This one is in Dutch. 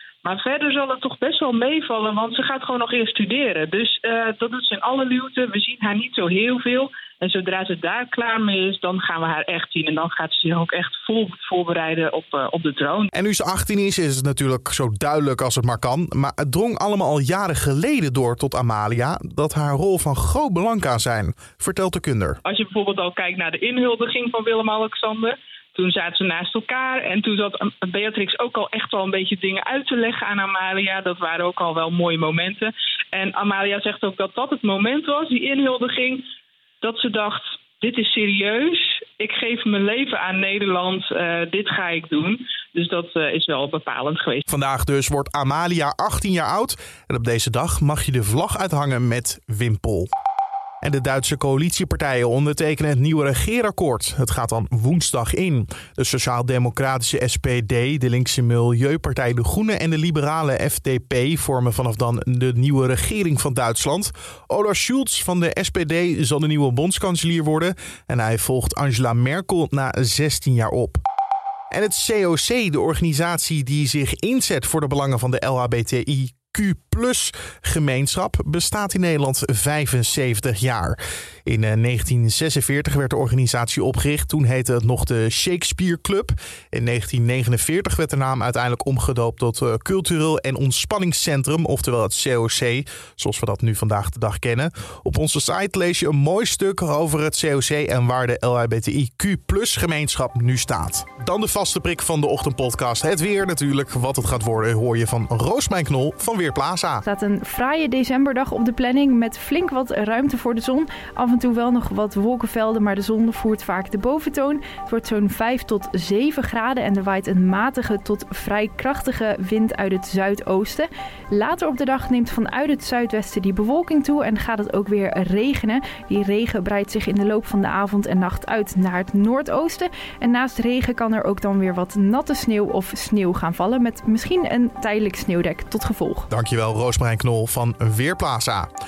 Maar verder zal het toch best wel meevallen, want ze gaat gewoon nog eerst studeren. Dus uh, dat doet ze in alle luwte. We zien haar niet zo heel veel. En zodra ze daar klaar mee is, dan gaan we haar echt zien. En dan gaat ze zich ook echt vol voorbereiden op, uh, op de troon. En nu ze 18 is, is het natuurlijk zo duidelijk als het maar kan. Maar het drong allemaal al jaren geleden door tot Amalia dat haar rol van groot belang kan zijn, vertelt de kunder. Als je bijvoorbeeld al kijkt naar de inhuldiging van Willem-Alexander toen zaten ze naast elkaar en toen zat Beatrix ook al echt wel een beetje dingen uit te leggen aan Amalia. Dat waren ook al wel mooie momenten. En Amalia zegt ook dat dat het moment was, die inhuldiging, dat ze dacht: dit is serieus. Ik geef mijn leven aan Nederland. Uh, dit ga ik doen. Dus dat uh, is wel bepalend geweest. Vandaag dus wordt Amalia 18 jaar oud. En op deze dag mag je de vlag uithangen met Wimpel. En de Duitse coalitiepartijen ondertekenen het nieuwe regeerakkoord. Het gaat dan woensdag in. De Sociaal-Democratische SPD, de linkse Milieupartij De Groenen en de liberale FDP vormen vanaf dan de nieuwe regering van Duitsland. Olaf Schulz van de SPD zal de nieuwe bondskanselier worden. En hij volgt Angela Merkel na 16 jaar op. En het COC, de organisatie die zich inzet voor de belangen van de LHBTI Q-plus gemeenschap bestaat in Nederland 75 jaar. In 1946 eh, werd de organisatie opgericht. Toen heette het nog de Shakespeare Club. In 1949 werd de naam uiteindelijk omgedoopt tot uh, Cultureel en Ontspanningscentrum, oftewel het COC, zoals we dat nu vandaag de dag kennen. Op onze site lees je een mooi stuk over het COC en waar de LHBTIQ gemeenschap nu staat. Dan de vaste prik van de ochtendpodcast. Het weer natuurlijk. Wat het gaat worden hoor je van Roosmijn Knol van Er staat een fraaie decemberdag op de planning met flink wat ruimte voor de zon. Af en toe wel nog wat wolkenvelden, maar de zon voert vaak de boventoon. Het wordt zo'n 5 tot 7 graden en er waait een matige tot vrij krachtige wind uit het zuidoosten. Later op de dag neemt vanuit het zuidwesten die bewolking toe en gaat het ook weer regenen. Die regen breidt zich in de loop van de avond en nacht uit naar het noordoosten. En naast regen kan er ook dan weer wat natte sneeuw of sneeuw gaan vallen met misschien een tijdelijk sneeuwdek tot gevolg. Dankjewel Roosmarijn Knol van Weerplaza.